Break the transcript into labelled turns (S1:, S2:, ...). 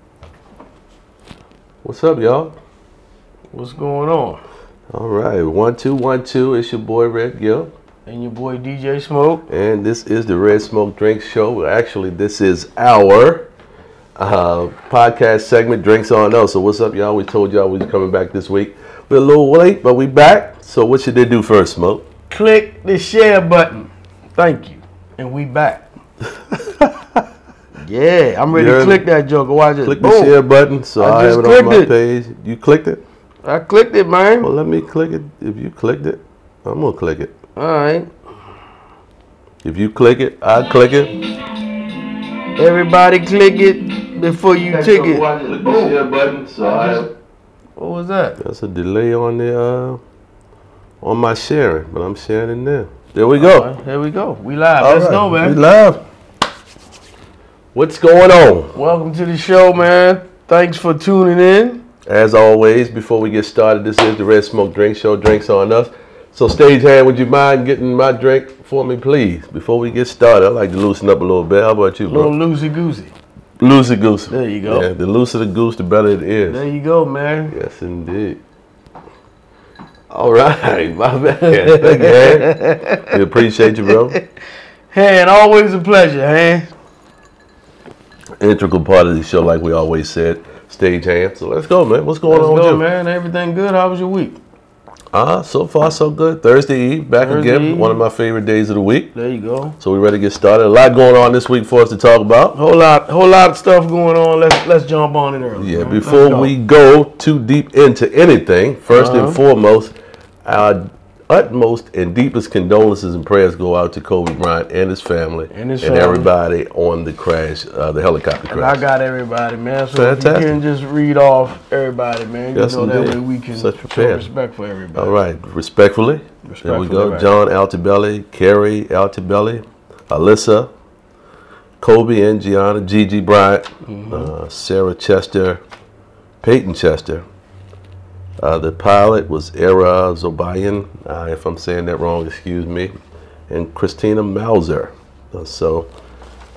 S1: up, y'all?
S2: What's going on?
S1: All right, one two one two. It's your boy Red Gill,
S2: And your boy DJ Smoke.
S1: and this is the Red Smoke Drink Show. Well, actually, this is our uh, podcast segment, Drinks on Us. So, what's up, y'all? We told y'all we was coming back this week. We're a little late, but we back. So, what should they do first, Smoke?
S2: Click the share button. Thank you. And we back. yeah, I'm ready
S1: You heard
S2: to
S1: me?
S2: click that joker. Watch it.
S1: Click the
S2: Boom.
S1: share button. So
S2: I
S1: I, have
S2: just
S1: it on
S2: clicked
S1: my
S2: it.
S1: page. You clicked it.
S2: I clicked it, man.
S1: Well,
S2: All
S1: let me click it. If you clicked it, I'm gonna click it.
S2: right.
S1: If you click it, I click it.
S2: Everybody click it before you tick it. What
S1: Click the share button. So I.
S2: was that?
S1: That's a delay on the uh, on my sharing, but I'm sharing it now. There we go.
S2: All right, here we go. We live.
S1: Oh. All
S2: Let's
S1: right.
S2: go, man.
S1: We live. What's going on?
S2: Welcome to the show, man. Thanks for tuning in.
S1: As always, before we get started, this is the Red Smoke Drink Show. Drinks on us. So, stagehand, would you mind getting my drink for me, please? Before we get started, I like to loosen up a little bit. How about you,
S2: A little
S1: bro?
S2: loosey goosey.
S1: Looser goose.
S2: There you go.
S1: Yeah, the looser the goose, the better it is.
S2: There you go, man.
S1: Yes, indeed. All right, my man. Thank you, Hank. We appreciate you, bro.
S2: Hey, and always a pleasure, hey.
S1: Integral part of the show, like we always said, stagehand. So let's go, man. What's going
S2: Let's
S1: on with
S2: go,
S1: you?
S2: man. Everything good? How was your week?
S1: Ah, so far so good. Thursday Eve, back
S2: Thursday
S1: again.
S2: Eve.
S1: One of my favorite days of the week.
S2: There you go.
S1: So we ready to get started. A lot going on this week for us to talk about.
S2: Whole lot, whole lot of stuff going on. Let's let's jump on it early.
S1: Yeah,
S2: man. Let's
S1: before
S2: go.
S1: we go too deep into anything, 1st
S2: Uh-huh.
S1: and foremost, our utmost and deepest condolences and prayers go out to Kobe Bryant and his family
S2: And his family.
S1: everybody on the crash, uh, the helicopter
S2: And I
S1: crash.
S2: got everybody, man. So if
S1: Fantastic.
S2: you can just read off everybody, man. You
S1: Yes,
S2: know that
S1: indeed.
S2: way we can
S1: Such
S2: show
S1: prepared.
S2: respect for everybody.
S1: All right, respectfully, there we
S2: Respectfully,
S1: go.
S2: right.
S1: John Altibelli, Carrie Altibelli, Alyssa, Kobe and Gianna, Gigi Bryant, uh, Sarah Chester, Peyton Chester. Uh, the pilot was Era Zobayan, uh, if I'm saying that wrong, excuse me, and Christina Mauser. Uh, so